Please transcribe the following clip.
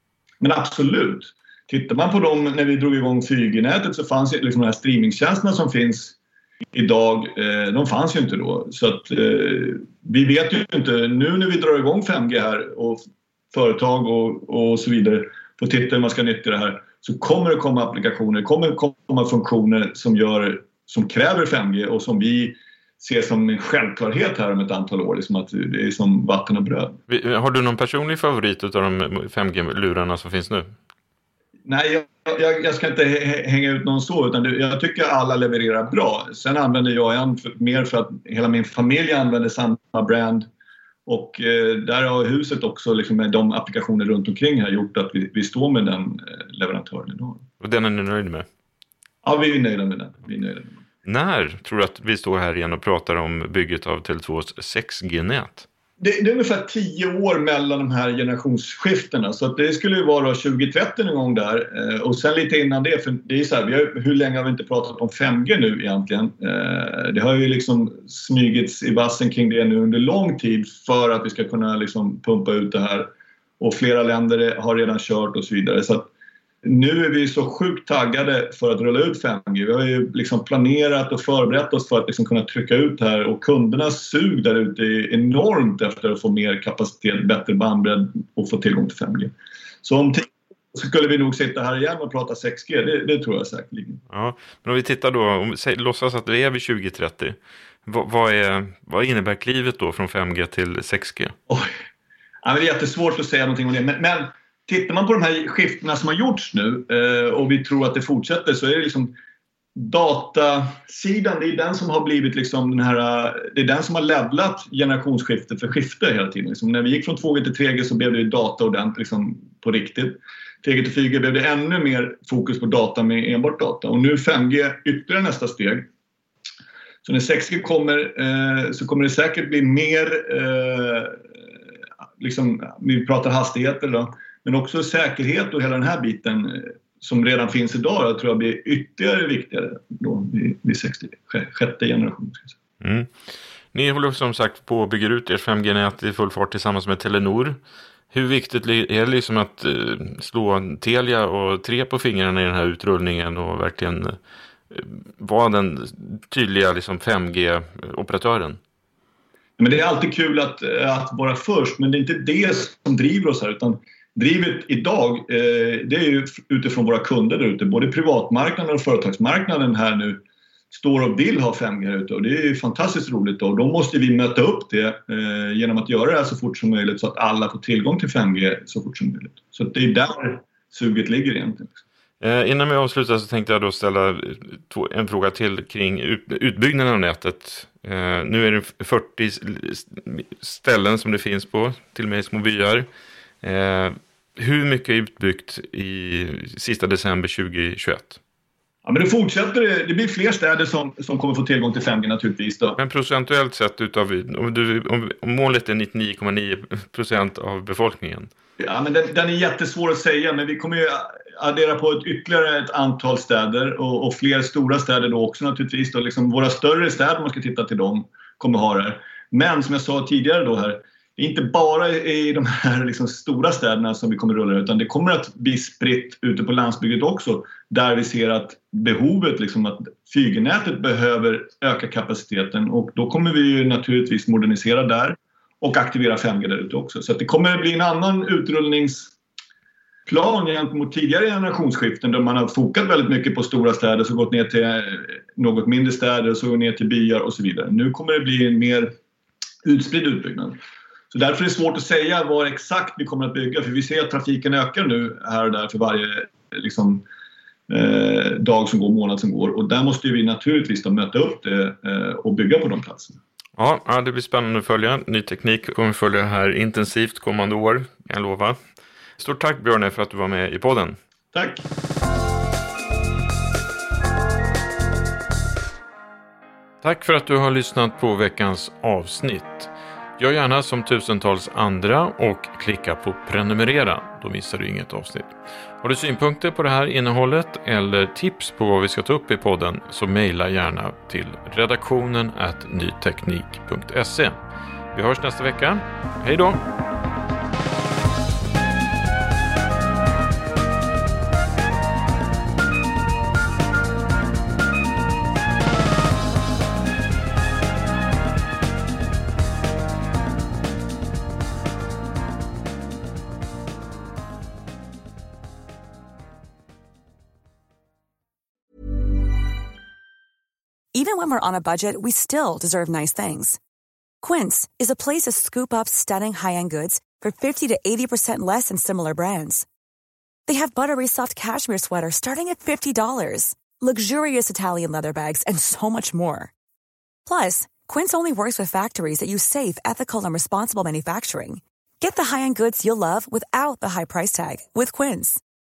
Men absolut. Tittar man på dem när vi drog igång 4G-nätet så fanns liksom de här streamingtjänsterna som finns idag, eh, de fanns ju inte då. Så att eh, vi vet ju inte, nu när vi drar igång 5G här och företag och, och så vidare får titta hur man ska nyttja det här så kommer det komma applikationer, det kommer komma funktioner som, gör, som kräver 5G och som vi ser som en självklarhet här om ett antal år. Liksom att det är som vatten och bröd. Har du någon personlig favorit av de 5G-lurarna som finns nu? Nej, jag, jag, jag, ska inte hänga ut någon så, utan jag tycker alla levererar bra. Sen använder jag en för, mer för att hela min familj använder samma brand. Och eh, där har huset också liksom, med de applikationer runt omkring här gjort att vi, vi står med den eh, leverantören idag. Och den är ni nöjd med? Ja, vi är nöjda med den. Vi är nöjda med den. När tror du att vi står här igen och pratar om bygget av Tele2s 6G-nät? Det, det, är ungefär tio år mellan de här generationsskiftena så det skulle ju vara 2030 någon gång där eh, och sen lite innan det, för det är så här, vi har, hur länge har vi inte pratat om 5G nu egentligen? Eh, det har ju liksom smygits i vassen kring det nu under lång tid för att vi ska kunna liksom pumpa ut det här och flera länder har redan kört och så vidare. Så att, nu är vi så sjukt taggade för att rulla ut 5G. Vi har ju liksom planerat och förberett oss för att liksom kunna trycka ut det här och kundernas sug där ute är enormt efter att få mer kapacitet, bättre bandbredd och få tillgång till 5G. Så om skulle vi nog sitta här igen och prata 6G, det, det tror jag säkerligen. Ja, men om vi tittar då, om vi låtsas att vi är vid 2030, vad, vad, är, vad innebär klivet då från 5G till 6G? Oj. Ja, det är jättesvårt att säga någonting om det, men, men tittar man på de här skiftena som har gjorts nu eh, och vi tror att det fortsätter så är det liksom datasidan, det är den som har blivit liksom den här, det är den som har levlat generationsskifte för skifte hela tiden. Liksom när vi gick från 2G till 3G så blev det data ordentligt liksom på riktigt. 3G till 4G blev det ännu mer fokus på data med enbart data och nu 5G ytterligare nästa steg. Så när 6G kommer eh, så kommer det säkert bli mer, eh, liksom, vi pratar hastigheter då, men också säkerhet och hela den här biten eh, som redan finns idag jag tror jag blir ytterligare viktigare då vid 60, sjätte generationen. Mm. Ni håller som sagt på att bygga ut ert 5G-nät i full fart tillsammans med Telenor. Hur viktigt är det liksom att eh, slå Telia och tre på fingrarna i den här utrullningen och verkligen vara den tydliga liksom 5G-operatören? Men det är alltid kul att, att vara först, men det är inte det som driver oss här. Utan drivet idag, eh, det är ju utifrån våra kunder där ute. Både privatmarknaden och företagsmarknaden här nu står och vill ha 5G här ute och det är ju fantastiskt roligt då. Då måste vi möta upp det eh, genom att göra det här så fort som möjligt så att alla får tillgång till 5G så fort som möjligt. Så det är där suget ligger egentligen. Eh, innan vi avslutar så tänkte jag då ställa en fråga till kring utbyggnaden av nätet. Eh, nu är det 40 ställen som det finns på, till och med i små byar. Eh, hur mycket är utbyggt i sista december 2021? Ja, men det fortsätter. Det blir fler städer som, som kommer få tillgång till 5G naturligtvis. Då. Men procentuellt sett utav, om, du, om, om målet är 99,9 procent av befolkningen? Ja, men den, den, är jättesvår att säga, men vi kommer ju addera på ett, ytterligare ett antal städer och, och fler stora städer då också naturligtvis. Då. Liksom våra större städer, om man ska titta till dem, kommer ha det. Men som jag sa tidigare då här, det är inte bara i de här liksom stora städerna som vi kommer rulla utan det kommer att bli spritt ute på landsbygden också där vi ser att behovet, liksom att flygnätet behöver öka kapaciteten och då kommer vi ju naturligtvis modernisera där och aktivera 5G där ute också. Så det kommer att bli en annan utrullningsplan gentemot tidigare generationsskiften där man har fokat väldigt mycket på stora städer så gått ner till något mindre städer och så ner till byar och så vidare. Nu kommer det bli en mer utspridd utbyggnad. Så därför är det svårt att säga var exakt vi kommer att bygga för vi ser att trafiken ökar nu här och där för varje liksom, eh, dag som går, månad som går och där måste vi naturligtvis då möta upp det eh, och bygga på de platserna. Ja, det blir spännande att följa. Ny teknik kommer följa det här intensivt kommande år, kan jag lova. Stort tack Björne för att du var med i podden. Tack! Tack för att du har lyssnat på veckans avsnitt. Gör gärna som tusentals andra och klicka på prenumerera. Då missar du inget avsnitt. Har du synpunkter på det här innehållet eller tips på vad vi ska ta upp i podden så mejla gärna till redaktionen nyteknik.se. Vi hörs nästa vecka. Hej då! Even when we're on a budget, we still deserve nice things. Quince is a place to scoop up stunning high-end goods for 50 to 80% less than similar brands. They have buttery soft cashmere sweaters starting at $50, luxurious Italian leather bags, and so much more. Plus, Quince only works with factories that use safe, ethical, and responsible manufacturing. Get the high-end goods you'll love without the high price tag with Quince.